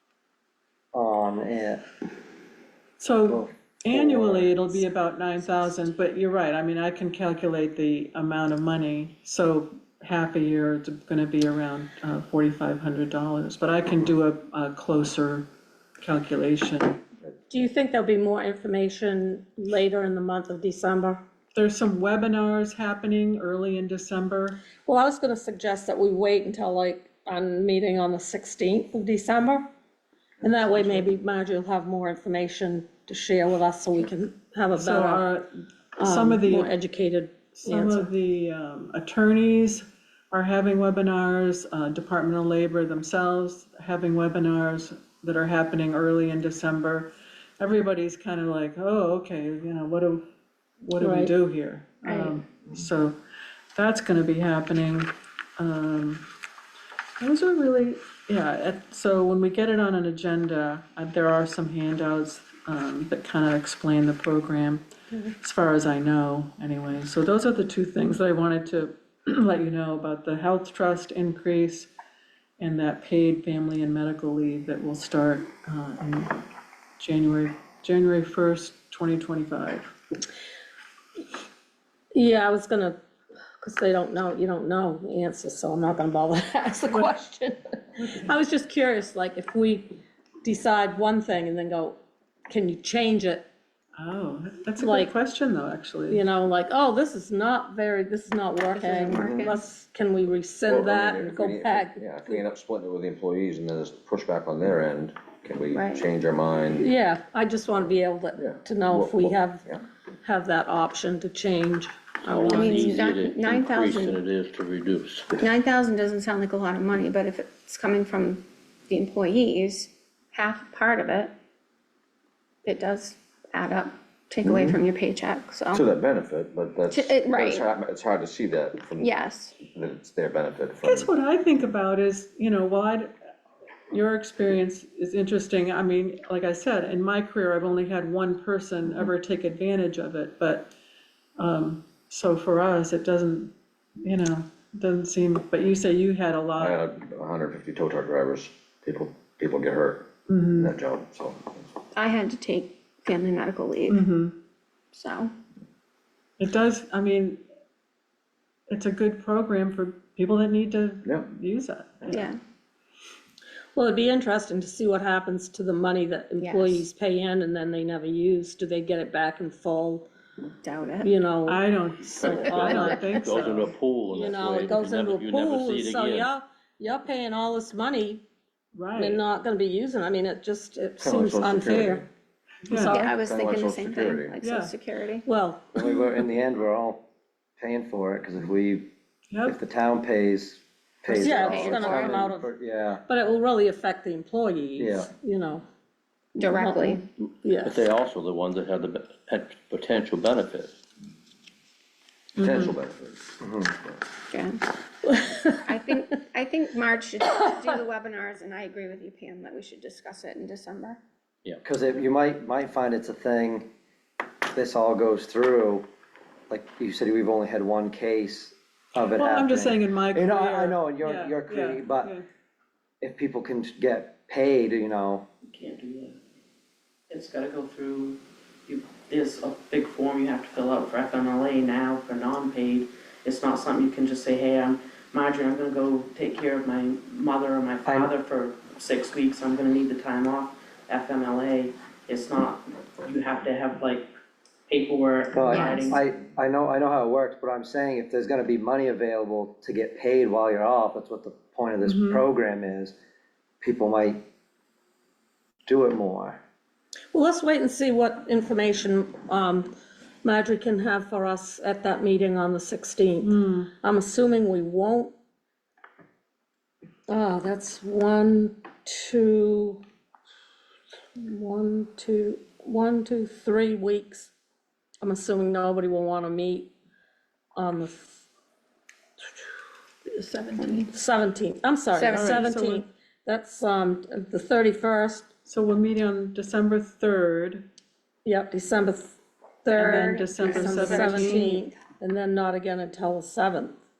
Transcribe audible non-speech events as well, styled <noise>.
on it. so annually, it'll be about nine thousand, but you're right, I mean, I can calculate the amount of money. So half a year, it's gonna be around uh, forty-five hundred dollars, but I can do a, a closer calculation. Do you think there'll be more information later in the month of December? There's some webinars happening early in December. Well, I was gonna suggest that we wait until like our meeting on the sixteenth of December. And that way maybe Margie will have more information to share with us so we can have a So better, our, some of the. um, more educated Some answer. of the um, attorneys are having webinars, uh, Department of Labor themselves having webinars that are happening early in December. Everybody's kind of like, oh, okay, you know, what do, what do we Right. do here? Um, So that's gonna be happening. Um, Those are really, yeah, it- so when we get it on an agenda, uh, there are some handouts um, that kind of explain the program, Mm-hmm. as far as I know, anyway. So those are the two things that I wanted to <clears throat> let you know about the health trust increase and that paid family and medical leave that will start uh, in January, January 1st, 2025. Yeah, I was gonna, because they don't know, you don't know the answer, so I'm not gonna bother <laughs> to ask the question. I was just curious, like, if we decide one thing and then go, can you change it? Oh, that's a good Like- question, though, actually. You know, like, oh, this is not very, this is not working, working. let's, can we Well, I rescind mean, that if and we go need- if we- back? Yeah, if we end up splitting it with the employees and there's pushback on their end, can we Right. change our mind? Yeah, I just wanna be able Yeah. to, to know if we Well, well, have, yeah. have that option to change. How much I mean, easier nine- to nine increase thousand. than it is to reduce. Nine thousand doesn't sound like a lot of money, but if it's coming from the employees, half part of it, it does add up, take Mm-hmm. away from your paycheck, To so, their benefit, but that's, To- it- right. it's hard, it's hard to see that from, that yes. it's their benefit from. Guess what I think about is, you know, while I'd, your experience is interesting, I mean, like I said, in my career, I've only had one person Mm-hmm. ever take advantage of it, but, um, so for us, it doesn't, you know, doesn't seem, but you say you had a I lot, had hundred fifty tow truck drivers, people, people get hurt in that job, so. I had to take family medical leave. So, it does, I mean, it's a good program for people that need to Yeah. use it. yeah, Well, it'd be interesting to see what happens to the money that employees pay in and then they never use, do they get it back in full, doubt it. you know? I don't, So, I I don't <laughs> think so. Goes into a pool You and that's know, the way it goes you into never, a you never pool, see it so again. you're, you're paying all this money and Right, not gonna be using, I mean, it just, it Kinda like seems Social Security. unfair. Yeah. Sorry. Yeah, I was Kinda like thinking the Social same Security. thing, like Yeah. social security. Well, And we were, in the end, we're all paying for it, because if we, if yep, the town pays, pays. it Yeah, all, it's gonna coming come out of- for- Yeah, but it will really affect the employees, Yeah. you know, Directly, yeah. But they also the ones that had the, be- had potential benefit. potential benefit. yeah. I think, I think March should do the webinars, and I agree with you, Pam, that we should discuss it in December. because you might, might find it's a thing, if this all goes through, like you said, we've only had one case of it happening. well, I'm just saying in my career. You know, I- I know, in your- yeah, your yeah, career, but- yeah. If people can get paid, you know, Can't do that. It's gotta go through, you, there's a big form you have to fill out for FMLA now for non-paid. It's not something you can just say, hey, I'm Marjorie, I'm gonna go take care of my mother or my father for six weeks, I'm gonna need the time off. FMLA, it's not, you have to have like paperwork, Well, writing. I, I know, I know how it works, but I'm saying if there's gonna be money available to get paid while you're off, that's what the point of this program is. People might do it more. Well, let's wait and see what information um, Marjorie can have for us at that meeting on the 16th. I'm assuming we won't. Oh, that's one, two, one, two, one, two, three weeks. I'm assuming nobody will want to meet on the Seventeen. 17th, I'm sorry, the Seventeen. Alright, so we- 17th. That's um, the 31st, So we'll meet on December third, yep, December and 3rd. then December December seventeenth. seventeenth, and then not again until the seventh